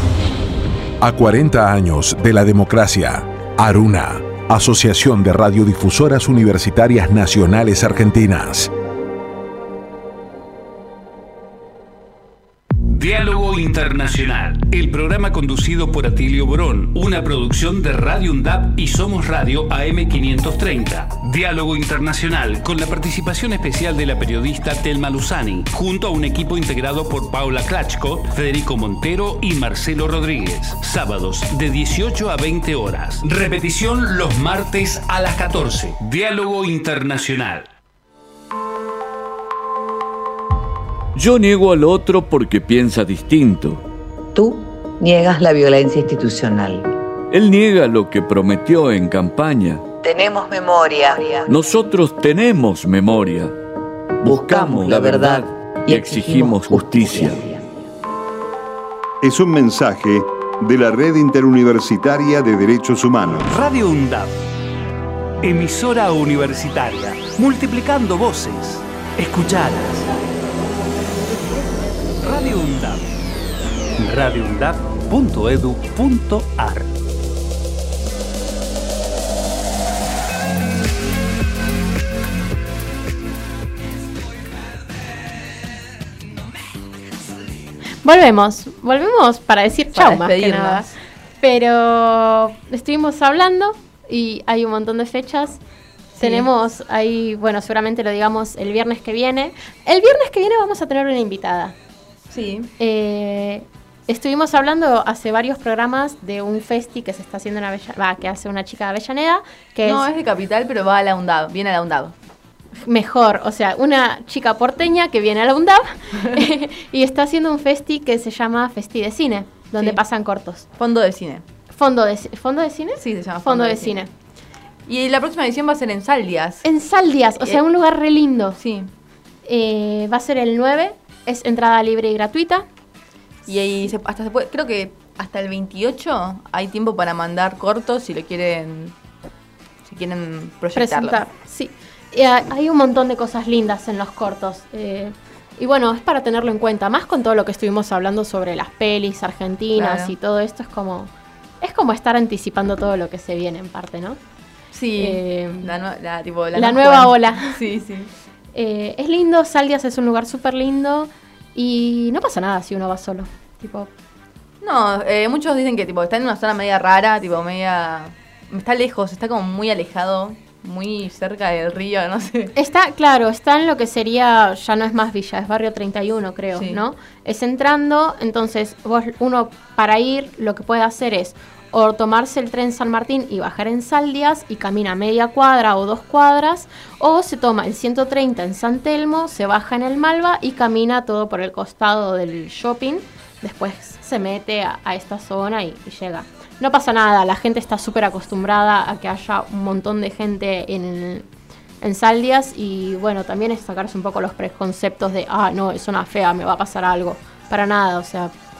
A 40 años de la democracia, Aruna Asociación de Radiodifusoras Universitarias Nacionales Argentinas. Internacional, el programa conducido por Atilio Borón, una producción de Radio UNDAP y Somos Radio AM530. Diálogo Internacional, con la participación especial de la periodista Telma Luzani, junto a un equipo integrado por Paula Klachko, Federico Montero y Marcelo Rodríguez. Sábados de 18 a 20 horas. Repetición los martes a las 14. Diálogo Internacional. Yo niego al otro porque piensa distinto. Tú niegas la violencia institucional. Él niega lo que prometió en campaña. Tenemos memoria. Nosotros tenemos memoria. Buscamos la verdad y exigimos justicia. Es un mensaje de la Red Interuniversitaria de Derechos Humanos. Radio UNDAP. Emisora universitaria. Multiplicando voces. Escuchadas. Radio UNDAP. radioundap.edu.ar Volvemos, volvemos para decir chau más que nada. Pero estuvimos hablando y hay un montón de fechas. Tenemos ahí, bueno, seguramente lo digamos el viernes que viene. El viernes que viene vamos a tener una invitada. Sí. Eh, estuvimos hablando hace varios programas de un festi que se está haciendo en Avellaneda, que hace una chica de Avellaneda. Que no, es, de Capital, pero va a la UNDAB, viene a la UNDAB. Mejor, o sea, una chica porteña que viene a la UNDAB y está haciendo un festi que se llama Festi de Cine, donde Sí. pasan cortos. Fondo de cine. Fondo de, ¿fondo de cine? Sí, se llama Fondo, de, cine. Y la próxima edición va a ser en Saldias. En Saldias, o sea, Eh, un lugar re lindo. Sí. Eh, va a ser el 9, es entrada libre y gratuita. Y ahí se- hasta se puede, creo que hasta el 28 hay tiempo para mandar cortos si lo quieren, si quieren proyectarlo. presentar. Sí. Y hay un montón de cosas lindas en los cortos. eh, y bueno, es para tenerlo en cuenta. Más con todo lo que estuvimos hablando sobre las pelis argentinas Claro. y todo esto es como. Es como estar anticipando todo lo que se viene en parte, ¿no? Sí. Eh, la, la, tipo, la más nueva ola. Sí, sí. Eh, es lindo, Saldias es un lugar súper lindo. Y no pasa nada si uno va solo. Tipo, No, eh, muchos dicen que tipo está en una zona media rara, tipo media está lejos, está como muy alejado, muy cerca del río, no sé. Está, claro, está en lo que sería, ya no es más villa, es barrio 31 creo, Sí. ¿no? Es entrando, entonces vos, uno para ir lo que puede hacer es o tomarse el tren San Martín y bajar en Saldias y camina media cuadra o dos cuadras, o se toma el 130 en San Telmo, se baja en el Malva y camina todo por el costado del shopping, después se mete a, esta zona y, llega. No pasa nada, la gente está súper acostumbrada a que haya un montón de gente en, en Saldias y bueno, también es sacarse un poco los preconceptos de, ah, no, es zona fea, me va a pasar algo. Para nada, o sea,